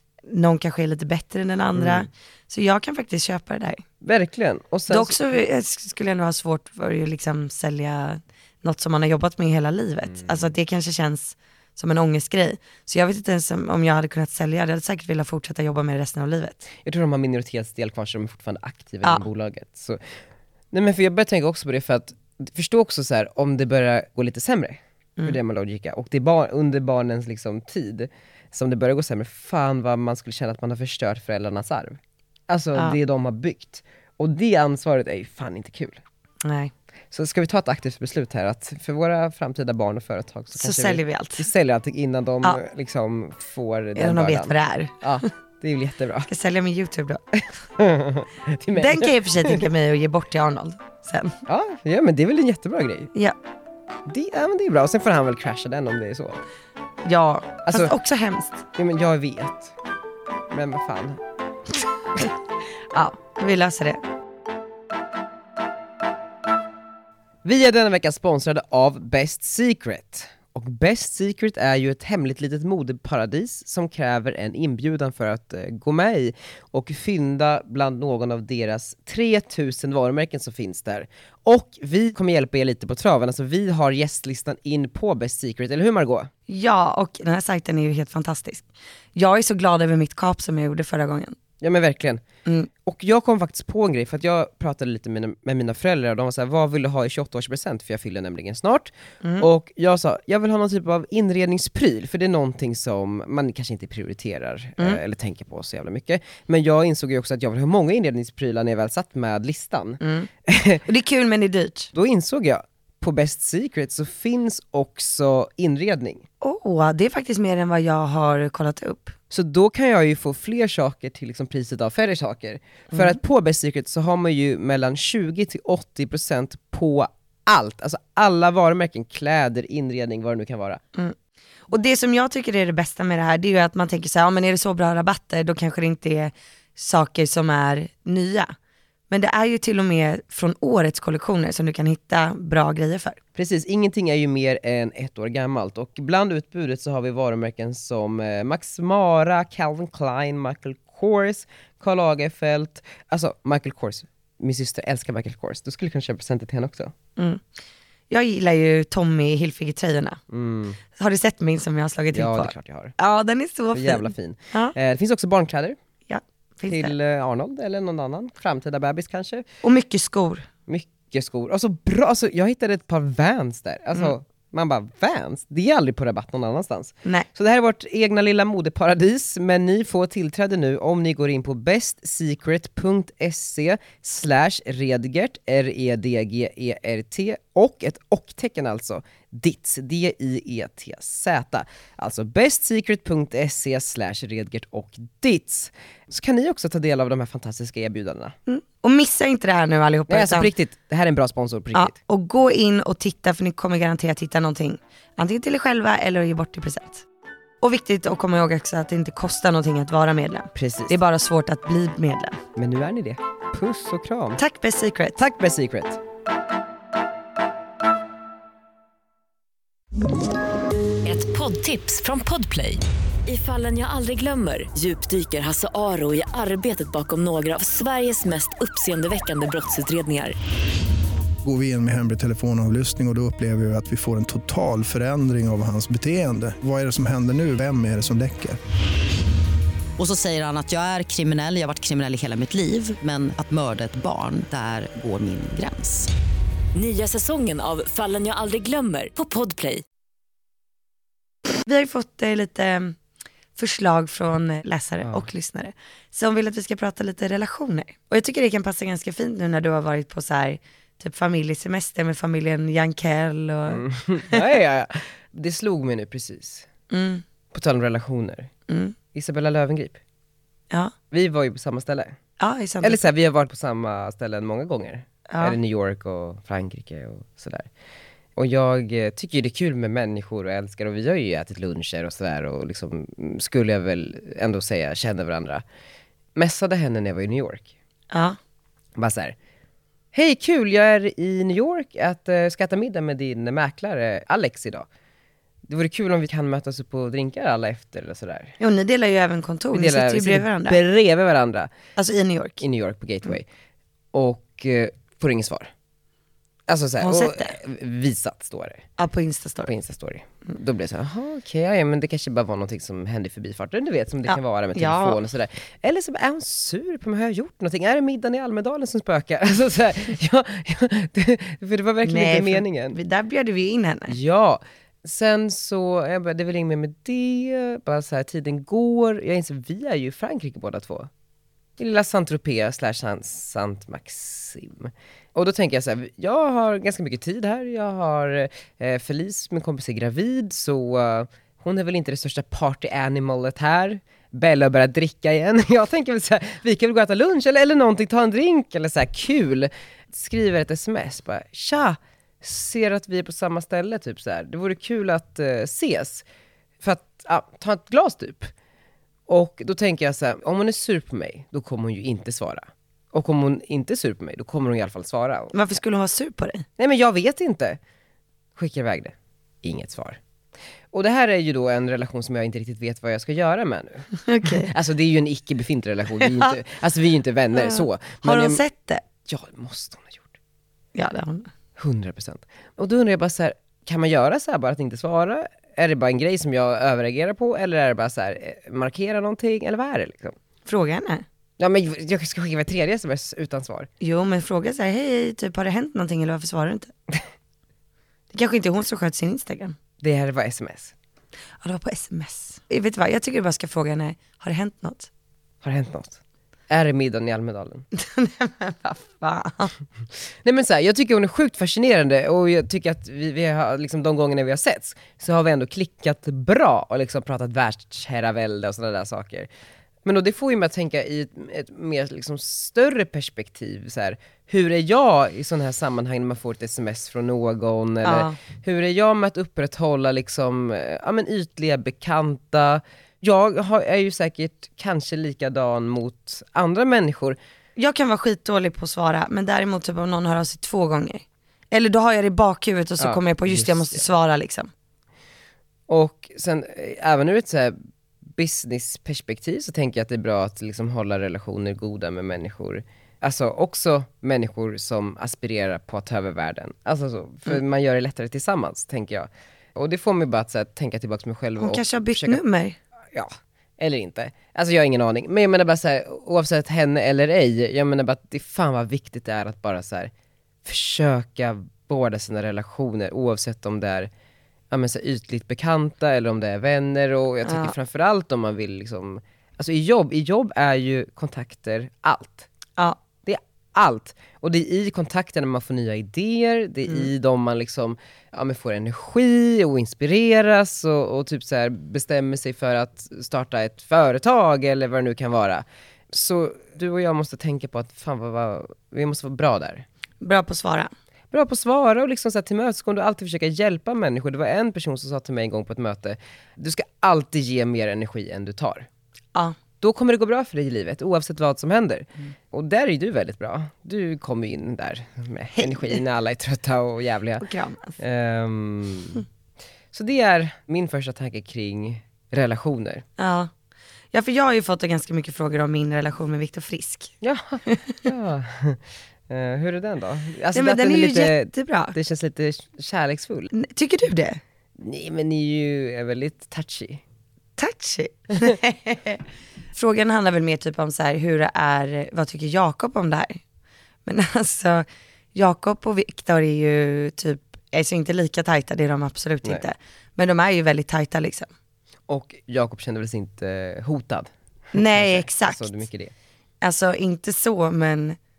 Någon kanske är lite bättre än den andra. Så jag kan faktiskt köpa det där. Verkligen. Och sen, Dock så eh, sk- skulle jag nog ha svårt för att liksom sälja något som man har jobbat med hela livet. Mm. Alltså att det kanske känns som en ångestgrej. Så jag vet inte ens om om jag hade kunnat sälja det. Jag hade säkert velat fortsätta jobba med det resten av livet. jag tror de har minoritetsdel kvar så de är fortfarande aktiva Ja. inom bolaget. Så, nej, men för jag börjar tänka också på det för att förstå också så här, om det börjar gå lite sämre Mm. för Dermalogica och det är bar, under barnens liksom, tid som det börjar gå sämre, fan vad man skulle känna att man har förstört föräldrarnas arv. Alltså det de har byggt. Och det ansvaret är ju fan inte kul. Nej, Så ska vi ta ett aktivt beslut här att för våra framtida barn och företag så, så kanske säljer vi, vi allt. vi säljer allting innan de Ja. eh, liksom får den Eller om de vet bördan. vad det är. Ja, det är väl jättebra. Ska sälja min YouTube då? Till mig. Den kan jag i och för sig tänka mig att ge bort till Arnold sen. Ja, ja, men det är väl en jättebra grej. Ja, Det, ja, men det är bra. Och sen får han väl crasha den om det är så. ja. Alltså- fast också hemskt. Ja, men jag vet. Men vad fan. Ja, vi löser det. Vi är denna vecka sponsrade av Best Secret. Och Best Secret är ju ett hemligt litet modeparadis som kräver en inbjudan för att eh, gå med i och fynda bland någon av deras 3000 varumärken som finns där. Och vi kommer hjälpa er lite på traven, alltså vi har gästlistan in på Best Secret, eller hur Margot? Ja, och den här sajten är ju helt fantastisk. Jag är så glad över mitt kap som jag gjorde förra gången. Ja men verkligen. Mm. Och jag kom faktiskt på en grej, för att jag pratade lite med, med mina föräldrar och de var såhär, vad vill du ha i 28-årspresent? För jag fyller nämligen snart. Och jag sa, jag vill ha någon typ av inredningspryl, för det är någonting som man kanske inte prioriterar eh, eller tänker på så jävla mycket. Men jag insåg ju också att jag vill ha många inredningsprylar när jag väl satt med listan. Och det är kul men det är dyrt. Då insåg jag, på Best Secret så finns också inredning. Åh, det är faktiskt mer än vad jag har kollat upp. Så då kan jag ju få fler saker till liksom priset av färre saker. För att på Best Secret så har man ju mellan 20 till 80% på allt. Alltså alla varumärken, kläder, inredning, vad det nu kan vara. Och det som jag tycker är det bästa med det här, det är ju att man tänker så här, ja men är det så bra rabatter, då kanske det inte är saker som är nya. Men det är ju till och med från årets kollektioner som du kan hitta bra grejer för. Precis, ingenting är ju mer än ett år gammalt. Och bland utbudet så har vi varumärken som eh, Max Mara, Calvin Klein, Michael Kors, Karl Lagerfeld. Alltså Michael Kors, min syster älskar Michael Kors. Du skulle kunna köpa presenter till henne också. Jag gillar ju Tommy Hilfiger-tröjorna. Mm. Har du sett min som jag har slagit till Ja, det på? är klart jag har. Ja den är så Så fin. jävla fin. Ja. Eh, det finns också barnkläder Finns det. till eh, Arnold eller någon annan framtida bebis kanske. Och mycket skor. Mycket skor. Alltså bra, alltså, jag hittade ett par Vans där. Alltså, Man bara, Vans? Det är aldrig på rabatt någon annanstans. Mm. Nej. Så det här är vårt egna lilla modeparadis, men ni får tillträde nu om ni går in på bestsecret.se slash redgert, E R-E-D-G-E-R-T, och ett och-tecken alltså, dits, D-I-E-T-Z. Alltså bestsecret.se slash redgert och dits. Så kan ni också ta del av de här fantastiska erbjudandena. Mm. Och missa inte det här nu allihopa. Nej, alltså utan- på riktigt, det här är en bra sponsor på ja, riktigt. och gå in och titta för ni kommer garanterat hitta någonting. Antingen till er själva eller ge bort i present. Och viktigt att komma ihåg också att det inte kostar någonting att vara medlem. Precis. Det är bara svårt att bli medlem. Men nu är ni det. Puss och kram. Tack Best Secret. Tack Best Secret. Ett poddtips från Podplay. I fallen jag aldrig glömmer djupdyker Hasse Aro i arbetet bakom några av Sveriges mest uppseendeväckande brottsutredningar. Går vi in med hemlig telefonavlyssning och, och då upplever vi att vi får en total förändring av hans beteende. Vad är det som händer nu? Vem är det som läcker? Och så säger han att jag är kriminell, jag har varit kriminell i hela mitt liv men att mörda ett barn, där går min gräns. Nya säsongen av Fallen jag aldrig glömmer på Podplay. Vi har ju fått eh, lite eh, förslag från eh, läsare och lyssnare som vill att vi ska prata lite relationer. Och jag tycker det kan passa ganska fint nu när du har varit på så här typ familjesemester med familjen Jankell och Mm. Nej, ja, ja. Det slog mig nu precis. Mm. På tal om relationer. Mm. Isabella Löwengrip. ja, Vi var ju på samma ställe. ja i Eller samtidigt. så här, vi har varit på samma ställen många gånger. Ja. Eller New York och Frankrike och sådär. Och jag eh, tycker ju det är kul med människor och älskar och vi har ju ätit luncher och sådär och liksom, mm, skulle jag väl ändå säga, känner varandra. Messade henne när jag var i New York. Ja. Bara så här. Hej kul, jag är i New York att uh, ska äta middag med din mäklare Alex idag. Det vore kul om vi kan mötas upp och drinkar alla efter eller sådär. Jo, ni delar ju även kontor, ni sitter ju bredvid varandra. bredvid varandra Alltså i New York. i New York på Gateway. Och eh, får inget svar. Alltså såhär, Har hon och, sett det? eh, visat står det Ja, på på Instastory. Instastory. Mm. Då blev det såhär, jaha okej, ja, ja, men det kanske bara var någonting som hände i förbifarten, du vet som det Ja. kan vara med Ja. telefon och sådär. Eller så bara, är hon sur på mig, har jag gjort någonting? Är det middagen i Almedalen som spökar? Alltså såhär, ja, ja, det, för det var verkligen inte för meningen. Mm. vi- Där bjöd vi in henne. Ja, sen så, jag bara, det är väl inget mer med det, bara så här, tiden går. Jag inser, vi är ju i Frankrike båda två. I lilla Saint-Tropez slash Saint- Saint-Maxim. Och då tänker jag så här, jag har ganska mycket tid här, jag har eh, Felice, min kompis, är gravid, så eh, hon är väl inte det största party-animalet här. Bella börjar dricka igen. Jag tänker väl så här, vi kan väl gå och äta lunch eller, eller någonting, ta en drink eller så här kul. Skriver ett sms bara, tja, ser att vi är på samma ställe, typ så här. det vore kul att eh, ses. För att, ja, ta ett glas typ. Och då tänker jag så här, om hon är sur på mig, då kommer hon ju inte svara. Och om hon inte är sur på mig, då kommer hon i alla fall svara. Varför skulle hon vara sur på dig? Nej men jag vet inte. Skickar iväg det. Inget svar. Och det här är ju då en relation som jag inte riktigt vet vad jag ska göra med nu. Okej. Alltså det är ju en icke befintlig relation, vi är ju inte, alltså vi är ju inte vänner så. Har Men hon jag- sett det? Ja, det måste hon ha gjort. Ja, det har hon. 100 procent. Och då undrar jag bara så här, kan man göra så här bara att inte svara? Är det bara en grej som jag överreagerar på eller är det bara så här, eh, markera någonting eller vad är det liksom? Fråga henne. Ja men jag ska skicka ett tredje sms utan svar. Jo, men fråga så här, hej, typ har det hänt någonting eller varför svarar du inte? Det kanske inte är hon som sköt sin Instagram. Det här var sms. Ja, det var på sms. Eh, Vet du vad, jag tycker du bara ska fråga henne, har det hänt något? Har det hänt något? Är det middagen i Almedalen? Vad fan. Nej men så här, jag tycker hon är sjukt fascinerande och jag tycker att vi, vi har, liksom, de gångerna vi har setts så har vi ändå klickat bra och liksom pratat världsherravälde och sådana där saker. Men då det får ju mig att tänka i ett, ett mer liksom, större perspektiv, så här, hur är jag i sådana här sammanhang när man får ett sms från någon? Eller Ja. Hur är jag med att upprätthålla liksom, eh, ja, men ytliga bekanta? Jag har, är ju säkert kanske likadan mot andra människor, Jag kan vara skitdålig på att svara, men däremot typ om någon hör av sig två gånger. Eller då har jag det i bakhuvudet och så Ja, kommer jag på, just, det, jag just måste det. svara liksom. Och sen eh, även ur ett så här businessperspektiv så tänker jag att det är bra att liksom hålla relationer goda med människor Alltså också människor som aspirerar på att ta över världen. Alltså så, för Mm. man gör det lättare tillsammans, tänker jag. Och det får mig bara att så här, tänka tillbaka på mig själv Hon och kanske har bytt försöka nummer. ja, eller inte. Alltså jag har ingen aning. Men jag menar bara så här, oavsett henne eller ej, jag menar bara att det fan vad viktigt det är att bara så här, försöka vårda sina relationer oavsett om det är ja, men så här, ytligt bekanta eller om det är vänner och jag tycker Ja. framförallt om man vill liksom, alltså i jobb, i jobb är ju kontakter allt. Ja. Det är allt. Och det är i kontakterna man får nya idéer, det är i dem man liksom, ja, men får energi och inspireras och, och typ så här bestämmer sig för att starta ett företag eller vad det nu kan vara. Så du och jag måste tänka på att fan vad, vad vi måste vara bra där. Bra på att svara. Bra på att svara och liksom så här tillmötesgående och alltid försöka hjälpa människor. Det var en person som sa till mig en gång på ett möte, du ska alltid ge mer energi än du tar Ja. då kommer det gå bra för dig i livet oavsett vad som händer. Mm. Och där är ju du väldigt bra. Du kommer ju in där med energi när alla är trötta och jävliga. Och kramas. Ehm, så det är min första tanke kring relationer. Ja. ja, för jag har ju fått ganska mycket frågor om min relation med Viktor Frisk. Ja, ja. Eh, hur är den då? Alltså, Nej, men att den är ju lite, jättebra. Det känns lite kärleksfull. N- Tycker du det? Nej men ni är ju är väldigt touchy. touchy. Frågan handlar väl mer typ om så här, hur det är, vad tycker Jakob om det här? Men alltså, Jakob och Viktor är ju typ, alltså inte lika tajta, det är de absolut Nej. inte. Men de är ju väldigt tajta liksom. Och Jakob kände väl sig inte hotad. Nej Exakt. exakt. Så det är mycket det. Alltså inte så men